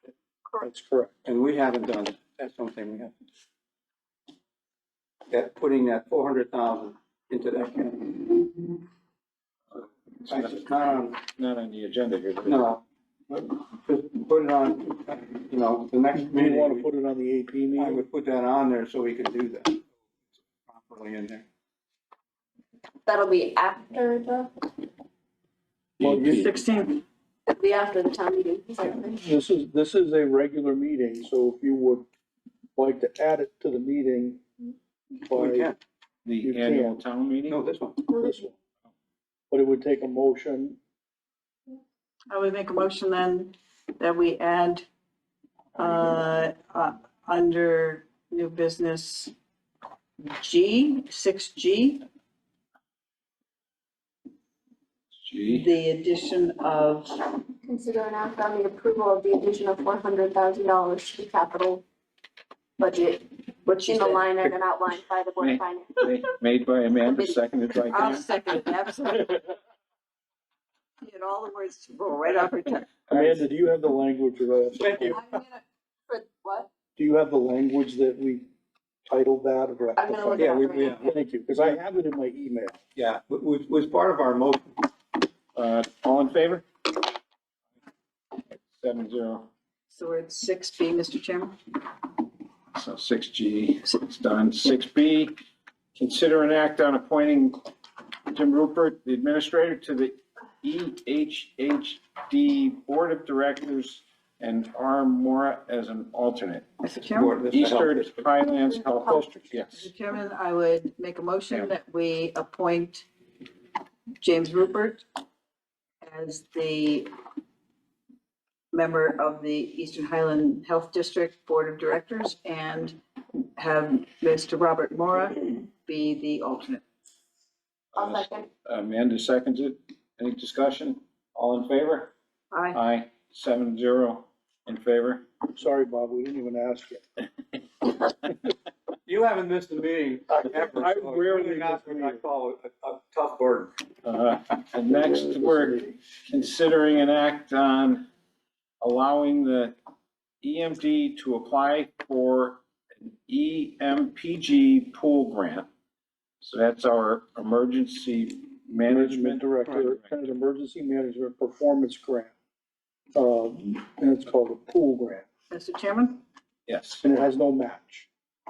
That's correct. And we haven't done, it. that's something we have. That, putting that four hundred thousand into that account. I just, not on, Not on the agenda here. but- no, but just put it on, you know, the next We meeting. want to put it on the AP I meeting. would put that on there so we can do that. Properly in there. That'll be after the, Well, you- Sixteenth, it'll be after the town meeting, sorry. This is, this is a regular meeting, so if you would like to add it to the meeting We by can, The You annual town no, meeting? this one. this one. But it would take a motion. I would make a motion then that we add, uh, uh, under new business G, six G, Gee, the addition of, Consider and act on the approval of the addition of four hundred thousand dollars to the capital budget what she in the said. line item outlined by the board of finance. ma- made by Amanda, seconded by I'll Dan. second, absolutely. She had all the words roll right off her tongue. Amanda, do you have the language of that? Thank you. I'm gonna, for what? Do you have the language that we titled that or? I'm gonna look it Yeah, up we, right we, now. Thank you, because I have it in my email. yeah, wa- was, was part of our motion. Uh, all in favor? Seven zero, So we're at six B, Mr. Chairman? so six G, it's done. Six B, consider an act on appointing Jim Rupert, the administrator, to the E EHHD Board of Directors and R. Mora as an alternate. Mr. Chairman? Board, this is help. Eastern Highlands Health District, yes. Mr. Chairman, I would make a motion that we appoint James Rupert as the member of the Eastern Highland Health District Board of Directors and have Mr. Robert Mora be the alternate. I'll second. Amanda seconds it. Any discussion? All in favor? Aye. Aye, seven zero in favor. Sorry, Bob, we didn't even ask you. You haven't missed a meeting ever. I so it's rarely really not miss a what I meeting. call a, a tough burden. Uh, And next, we're considering an act on allowing the EMD to apply for an E EMPG pool grant. So that's our emergency Management management. Director, kind of emergency management performance grant. Um, and it's called a pool grant, Mr. Chairman? Yes, and it has no match.